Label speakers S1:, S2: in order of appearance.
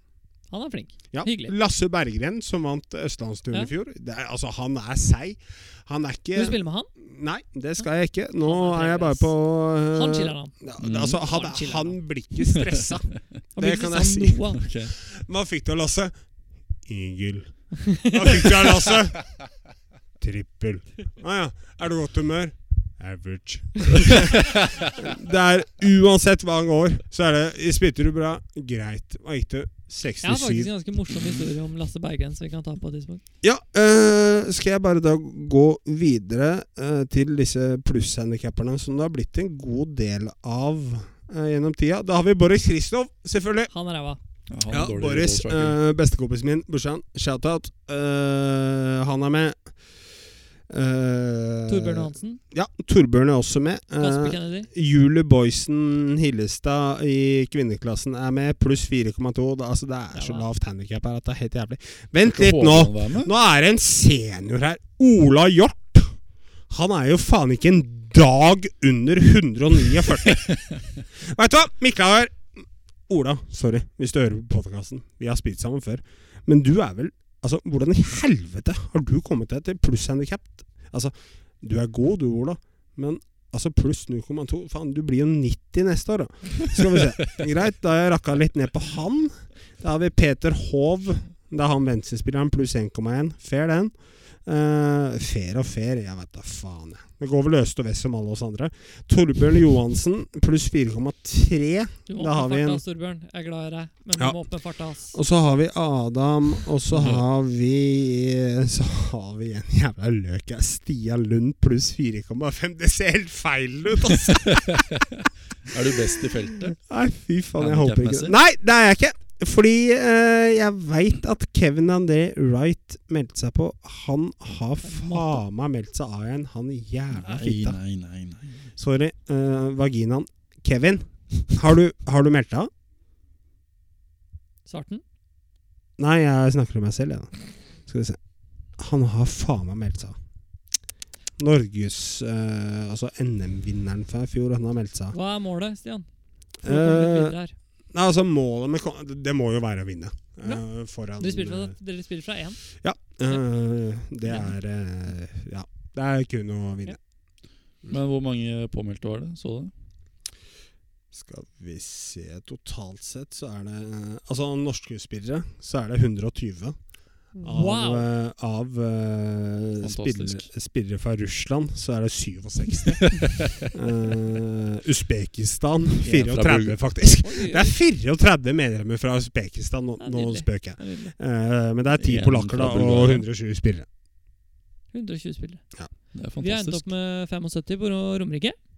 S1: Han er flink.
S2: Ja,
S1: Hyggelig.
S2: Lasse Berggren, som vant eh, Østlandsturen
S1: Ja.
S2: i fjor. Det er, altså, han er seig. Han er
S1: Skal
S2: ikke
S1: du spille med han?
S2: Nei, det skal jeg ikke. Nå
S1: Han er
S2: er jeg bare
S1: fremdeles-
S2: på eh,
S1: Han chiller, han.
S2: ja,
S3: Mm.
S2: altså, han,
S1: Han chiller,
S2: han blir ikke stressa.
S1: Han
S2: det
S1: blir
S2: kan
S1: ikke sånn
S2: jeg si.
S1: noe, han.
S3: Ok.
S2: Hva fikk du av Lasse? Igel. Ah, Hva fikk du av Lasse? Trippel. Å ja. Er du i godt humør? average. det er uansett hva han går, så er det Spytter du bra? Greit. Hva gikk det?
S1: Jeg har faktisk
S2: 67.
S1: en ganske morsom historie om Lasse Bergen som vi kan ta på et tidspunkt.
S2: Ja, øh, skal jeg bare da gå videre øh, til disse plusshandikapperne som det har blitt en god del av øh, gjennom tida? Da har vi Boris Kristov, selvfølgelig.
S1: Han er ræva.
S3: Ja, han er
S2: Ja,
S3: dårlig
S2: Boris,
S3: balltracker.
S2: eh, bestekompisen min, brorsan. Shout-out. Eh, han er med. Eh,
S1: Torbjørn Johansen.
S2: Ja, Torbjørn er også med.
S1: Kasper
S2: Eh,
S1: Kennedy.
S2: Julie Boysen Hillestad i kvinneklassen er med, pluss 4,2. Da- Altså, det er så
S1: Ja.
S2: lavt handikap her at det er helt jævlig. Vent
S3: Skal
S2: litt nå!
S3: Haaland være med?
S2: Nå er det en senior her. Ola Hjort. Han er jo faen ikke en dag under 149. Veit du hva, Miklager? Ola, sorry hvis du hører på podkasten. Vi har spilt sammen før. Men du er vel Altså, hvordan i helvete har du kommet deg til plusshandikap? Altså, du er god du, Ola, men altså pluss 0,2 Faen, du blir jo 90 neste år, da. Skal vi se. Greit, da har jeg rakka litt ned på han. Da har vi Peter Hov. Da har han venstrespilleren pluss 1,1. Fair, den. Eh, fair og fair, jeg veit da faen. jeg. Det går vel øst og vest som alle oss andre. Torbjørn Johansen pluss 4,3.
S1: Du
S2: da
S1: må
S2: har
S1: åpne
S2: vi en-
S1: farta, ass, Torbjørn. Jeg er glad i deg, men du
S2: Ja.
S1: må åpne farta, ass.
S2: Og så har vi Adam, og så har vi Så har vi en jævla løk her. Stian Lund pluss 4,5. Det ser helt feil ut, altså!
S3: Er du best i feltet?
S2: Nei, fy faen,
S3: Er det
S2: jeg håper ikke
S3: cap-messig?
S2: Nei, det er jeg ikke! Fordi eh, jeg veit at Kevin André Wright meldte seg på. Han har faen meg meldt seg av igjen, han jævla
S3: Nei,
S2: fitta.
S3: nei, nei. nei.
S2: Sorry, eh, vaginaen. Kevin, har du, har du meldt deg av?
S1: Svarten?
S2: Nei, jeg snakker om meg selv, jeg, da. Skal vi se. Han har faen meg meldt seg av. Norges eh, Altså NM-vinneren fra i fjor, han har meldt seg av.
S1: Hva er målet, Stian? For å komme litt
S2: Eh,
S1: videre her.
S2: nei, altså, målet med kon- Det må jo være å vinne. eh, foran
S1: Dere spiller
S2: eh,
S1: fra, dere spiller fra én.
S2: Ja. eh, det er eh, Ja. Det er kun å vinne.
S3: Men hvor mange påmeldte var det? Så du?
S2: Skal vi se Totalt sett så er det eh, Altså, norske spillere, så er det 120. Av,
S1: Wow!
S2: eh, av eh, spillere,
S3: Fantastisk.
S2: spillere fra Russland så er det 67. Eh, Usbekistan
S3: En fra
S2: 34,
S3: Bulg-
S2: faktisk.
S1: Oi, oi,
S2: Det er 34 medlemmer fra Usbekistan. Nå,
S1: Ja,
S2: nå
S1: nydelig.
S2: spøker jeg.
S1: oi. Det er nydelig.
S2: Eh, men det er ti
S3: En
S2: polakker
S3: fra
S2: da, og
S3: Bulgaria.
S2: 120 spillere.
S1: 120 spillere.
S3: Det er
S1: Vi har endt opp
S3: fantastisk.
S1: med 75 på Romerike.